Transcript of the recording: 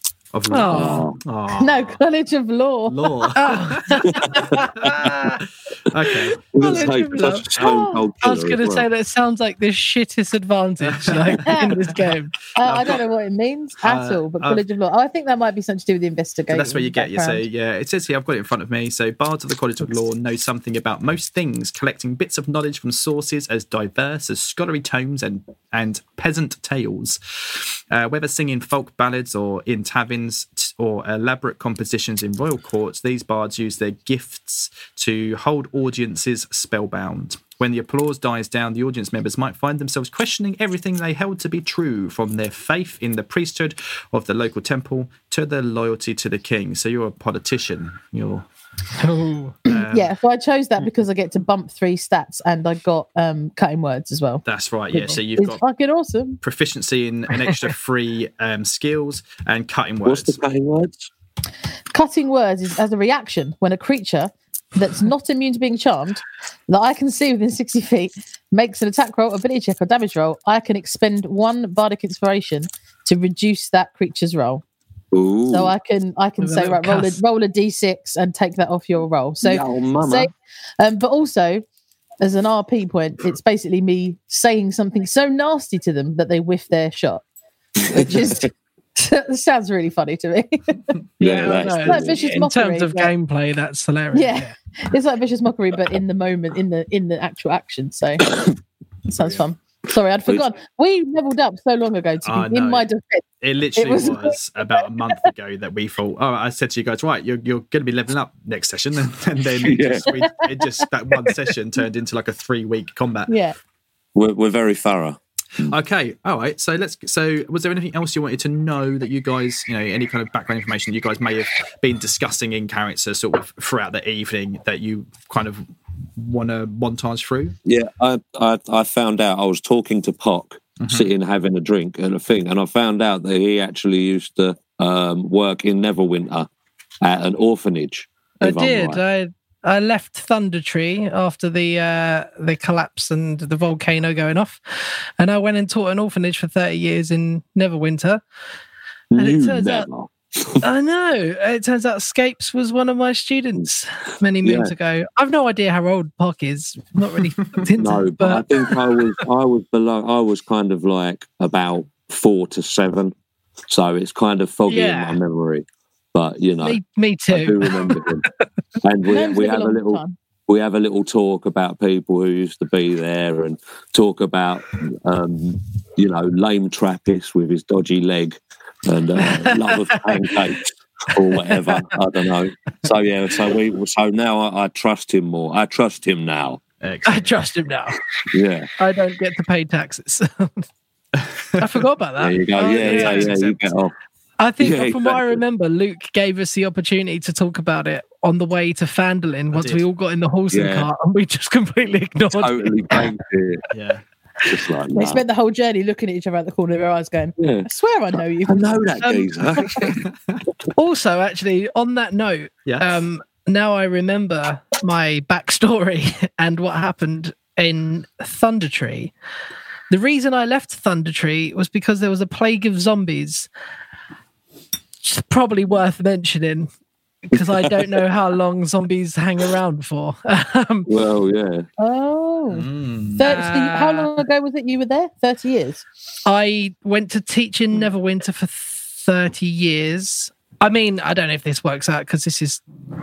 of Ah. Oh. Aw. No, College of Law. Ah. law. Oh. okay. Well, Hello, that's how- Jim such a stone cold Oh, I was killer going to as say well. that sounds like the shittest advantage like in this game. Uh, I don't know what it means at Uh, all, but uh, College of Law. Oh, I think that might be something to do with the So investigation. that's where you get your say. background. Yeah, it says here, I've got it in front of me. So, bards of the College of Law know something about most things, collecting bits of knowledge from sources as diverse as scholarly tomes and, and peasant tales. Uh, whether singing folk ballads or in taverns t- or elaborate compositions in royal courts, these bards use their gifts to hold audiences spellbound. When the applause dies down, the audience members might find themselves questioning everything they held to be true, from their faith in the priesthood of the local temple to their loyalty to the king. So you're a politician. You're Oh, uh, Yeah, so I chose Hmm. that because I get to bump three stats and I got um, cutting words as well. that's right. Yeah. So you've it's got fucking awesome. proficiency in an extra three um, skills and cutting What's the words. cutting words? Cutting words is as a reaction when a creature that's not immune to being charmed, that I can see within 60 feet, makes an attack roll, ability check, or damage roll. I can expend one bardic inspiration to reduce that creature's roll. Ooh. So I can I can With a say little right, roll a, cuss. roll a d6 and take that off your roll. So Yo, mama. say- um, but also as an RP point, it's basically me saying something so nasty to them that they whiff their shot, which is sounds really funny to me. yeah, I that's know. Like brilliant. vicious in mockery, terms of yeah. gameplay, that's hilarious. Yeah. it's like vicious mockery, but in the moment, in the in the actual action. So it sounds fun. Sorry, I'd forgotten. We leveled up so long ago. To be, I know. in my defense, It literally It was, was- about a month ago that we thought, oh, I said to you guys, right, you're, you're going to be leveling up next session. And, then it, Yeah. just, we, it just, that one session turned into like a three week combat. yeah. We're, we're very thorough. Okay, all right. So let's. So, was there anything else you wanted to know that you guys, you know, any kind of background information you guys may have been discussing in character sort of throughout the evening that you kind of want to montage through? Yeah, I, I I found out I was talking to Pock, Mm-hmm. sitting having a drink and a thing, and I found out that he actually used to um, work in Neverwinter at an orphanage. I if I'm did. uh, right. I I left Thunder Tree after the uh, the collapse and the volcano going off, and I went and taught an orphanage for thirty years in Neverwinter. and it You turns out- never. I know. It turns out Scapes was one of my students many moons ago. I've no idea how old Pock is. Not really into No, it, but I but think I was I was below. I was kind of like about four to seven, so it's kind of foggy Yeah. in my memory. But you know, me, me I do too. remember him. And we, Names we live have a long little time. we have a little talk about people who used to be there and talk about um, you know lame Trappist with his dodgy leg and uh, love of pancakes or whatever I don't know. So yeah, so we so now I, I trust him more. I trust him now. I Excellent. trust him now. Yeah, I don't get to pay taxes. I forgot about that. there you go. Oh, yeah, yeah, yeah. tax You exempt. get off. I think, Yeah, from what I exactly. remember, Luke gave us the opportunity to talk about it on the way to Fandolin once did. we all got in the horse and Yeah. cart, and we just completely ignored it. Totally banked it. Yeah. Just like They nah. spent the whole journey looking at each other out the corner of their eyes, going, yeah. "I swear I know you." I know that Um, geezer. Also, actually, on that note, Yeah. um, now I remember my backstory and what happened in Thunder Tree. The reason I left Thunder Tree was because there was a plague of zombies. It's probably worth mentioning because I don't know how long zombies hang around for. Um, well, yeah. Oh, Mm. Thirty how Uh, long ago was it you were there? Thirty years. I went to teach in Neverwinter for 30 years. I mean, I don't know if this works out because this is